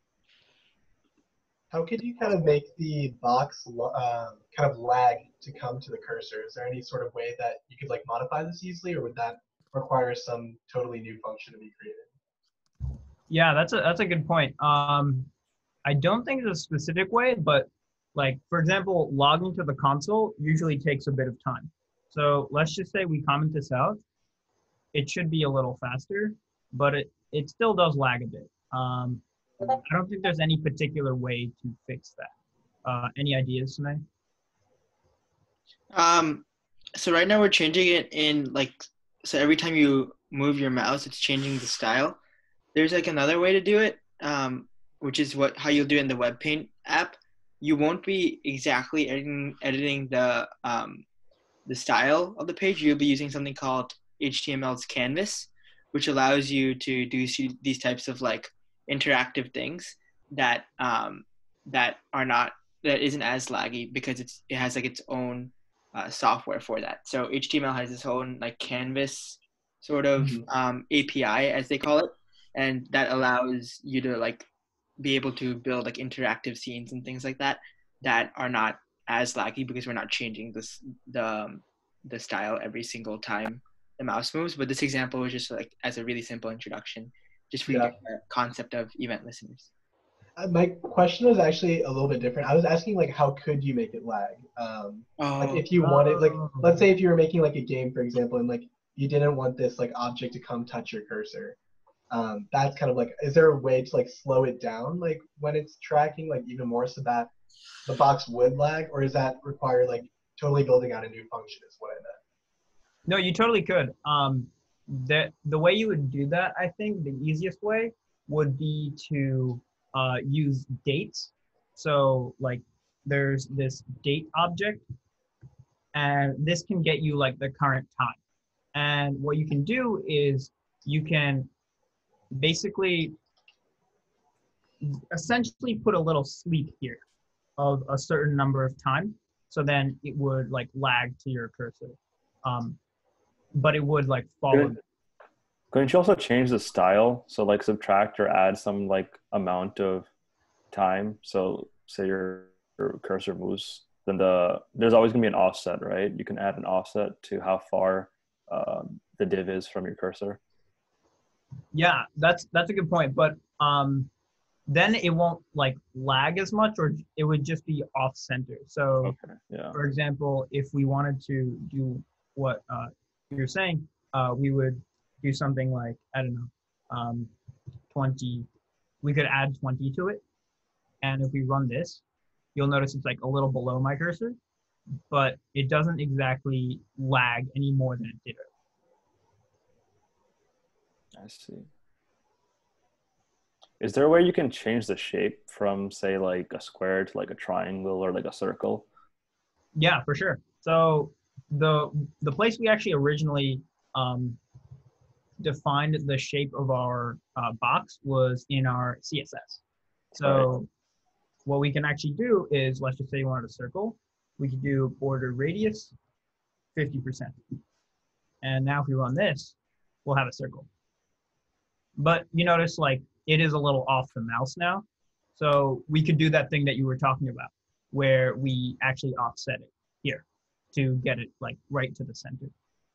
How could you kind of make the box um, kind of lag to come to the cursor? Is there any sort of way that you could like modify this easily, or would that require some totally new function to be created? Yeah, that's a that's a good point. Um, I don't think there's a specific way, but like for example, logging to the console usually takes a bit of time. So let's just say we comment this out. It should be a little faster, but it it still does lag a bit. Um, I don't think there's any particular way to fix that. Uh, any ideas, Samay? Um, so right now we're changing it in like so every time you move your mouse, it's changing the style. There's like another way to do it, um, which is what how you'll do it in the WebPaint app. You won't be exactly editing editing the um, the style of the page. You'll be using something called HTML's canvas, which allows you to do these types of like interactive things that um, that are not that isn't as laggy because it's it has like its own uh, software for that. So HTML has its own like canvas sort of Mhm. um, API as they call it, and that allows you to like be able to build like interactive scenes and things like that that are not as laggy because we're not changing this the um, the style every single time the mouse moves. But this example was just like as a really simple introduction, just for Yeah. the concept of event listeners. Uh, My question was actually a little bit different. I was asking like, how could you make it lag? Um, Oh, like if you wanted, like, Oh. let's say if you were making like a game, for example, and like you didn't want this like object to come touch your cursor. Um, that's kind of like, is there a way to like slow it down, like when it's tracking, like even more so that the box would lag, or is that require like totally building out a new function? Is what I meant. No, you totally could. Um, the the way you would do that, I think, the easiest way would be to uh, use dates. So like, there's this date object, and this can get you like the current time. And what you can do is you can basically essentially put a little sleep here of a certain number of time. So then it would like lag to your cursor. Um, but it would like follow. Good. Couldn't you also change the style? So like subtract or add some like amount of time. So say your, your cursor moves, then the there's always gonna be an offset, right? You can add an offset to how far um, the div is from your cursor. Yeah, that's that's a good point. But um, then it won't like lag as much, or it would just be off center. So Okay. Yeah. for example, if we wanted to do what uh, you're saying, uh, we would do something like I don't know, um, twenty. We could add twenty to it, and if we run this, you'll notice it's like a little below my cursor, but it doesn't exactly lag any more than it did. I see. Is there a way you can change the shape from say like a square to like a triangle or like a circle? Yeah, for sure. So the the place we actually originally um, defined the shape of our uh, box was in our CSS. So what we can actually do is, let's just say you wanted a circle, we could do border radius 50%. And now if we run this, we'll have a circle. But you notice like it is a little off the mouse now. So we could do that thing that you were talking about where we actually offset it here to get it like right to the center.